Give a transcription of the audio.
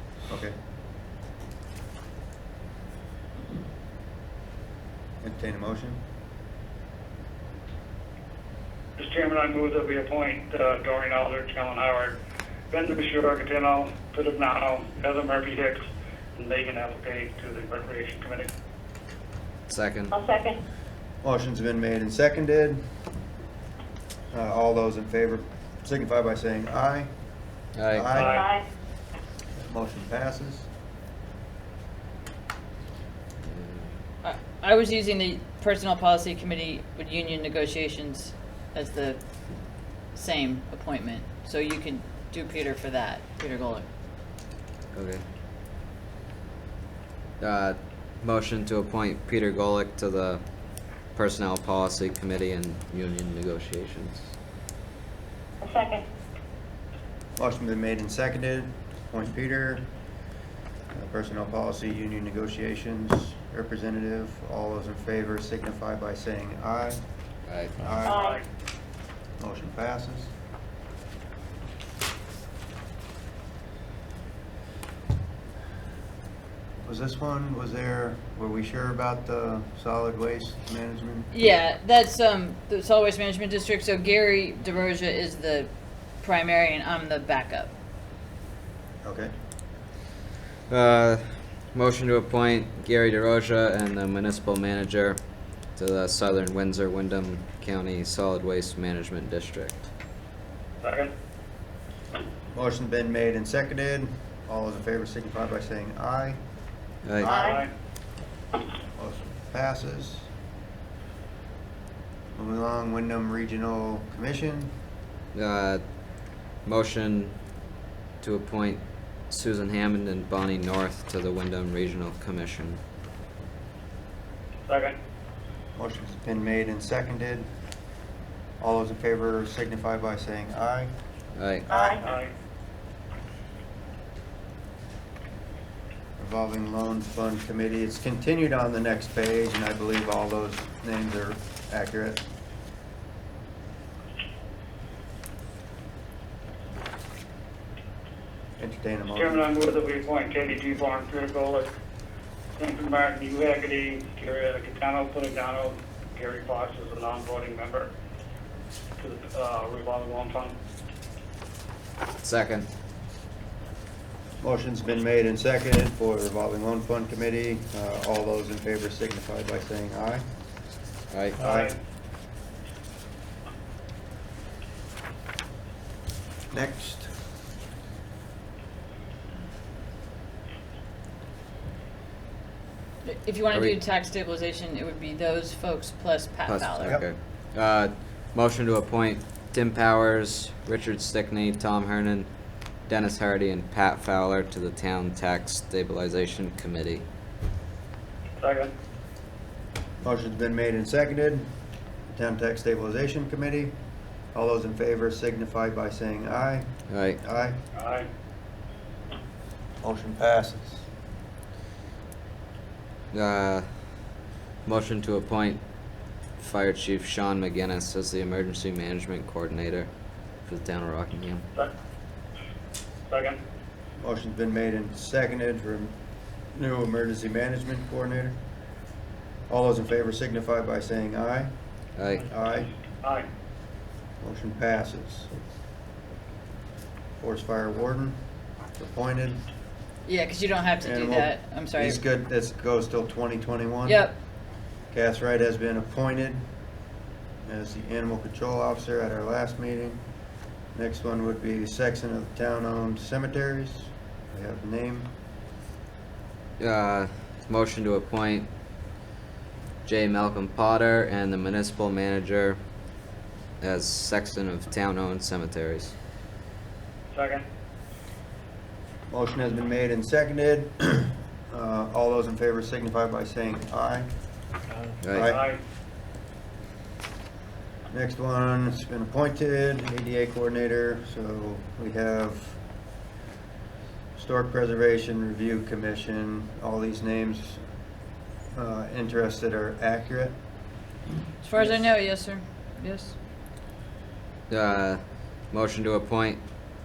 Okay. Entertain a motion? Mr. Chairman, I move that we appoint uh, Doreen Aldrich, Helen Howard, Ben Bishop-Argentino, Philip Nahal, Heather Murphy Hicks, and Megan Applegate to the Recreation Committee. Second. I'll second. Motion's been made and seconded. Uh, all those in favor signify by saying aye. Aye. Aye. Aye. Motion passes. I, I was using the Personnel Policy Committee with union negotiations as the same appointment, so you could do Peter for that, Peter Goller. Okay. Uh, motion to appoint Peter Golick to the Personnel Policy Committee and Union Negotiations. I'll second. Motion been made and seconded. Point Peter, uh, Personnel Policy, Union Negotiations Representative. All those in favor signify by saying aye. Aye. Aye. Motion passes. Was this one, was there, were we sure about the solid waste management? Yeah, that's, um, the Solid Waste Management District, so Gary DeRosa is the primary and I'm the backup. Okay. Uh, motion to appoint Gary DeRosa and the Municipal Manager to the Southern Windsor Wyndham County Solid Waste Management District. Second? Motion been made and seconded. All those in favor signify by saying aye. Aye. Aye. Motion passes. Moving along, Wyndham Regional Commission. Uh, motion to appoint Susan Hammond and Bonnie North to the Wyndham Regional Commission. Second? Motion's been made and seconded. All those in favor signify by saying aye. Aye. Aye. Aye. Revolving Loan Fund Committee, it's continued on the next page, and I believe all those names are accurate. Entertain a Mr. Chairman, I motion. move that we appoint Katie G. Barnes, Peter Golick, Lincoln Martin, Hugh Hagerty, Gary Catano, Polidano, Gary Fox as a non-voting member to the uh, revolving loan fund. Second. Motion's been made and seconded for Revolving Loan Fund Committee. Uh, All those in favor signify by saying aye. Aye. Uh, Aye. Next. If you wanna Are we- do tax stabilization, it would be those folks plus Pat Plus- Fowler. okay. Uh, motion to appoint Tim Powers, Richard Stickney, Tom Hernan, Dennis Hardy, and Pat Fowler to the Town Tax Stabilization Committee. Second? Motion's been made and seconded. Town Tax Stabilization Committee. All those in favor signify by saying aye. Aye. Aye. Aye. Motion passes. Uh, motion to appoint Fire Chief Sean McGinnis as the Emergency Management Coordinator for the Town of Rockingham. Sec- Second? Motion's been made and seconded for new emergency management coordinator. All those in favor signify by saying aye. Aye. Aye. Aye. Motion passes. Forest Fire Warden, appointed. Yeah, cause you don't have to And do we'll- that, I'm sorry. He's good, this goes till 2021. Yep, Cass Wright has been appointed as the animal control officer at our last meeting. Next one would be section of the town-owned cemeteries. We have the name. Uh, motion to appoint J. Malcolm Potter and the municipal manager as sexton of town-owned cemeteries. Second? Motion has been made and seconded. Uh, All those in favor signify by saying aye. Aye. Aye. Next one, it's been appointed, ADA coordinator, so we have Historic Preservation Review Commission. All these names uh, interested are accurate. as far as I know, yes, sir, yes. Uh, motion to appoint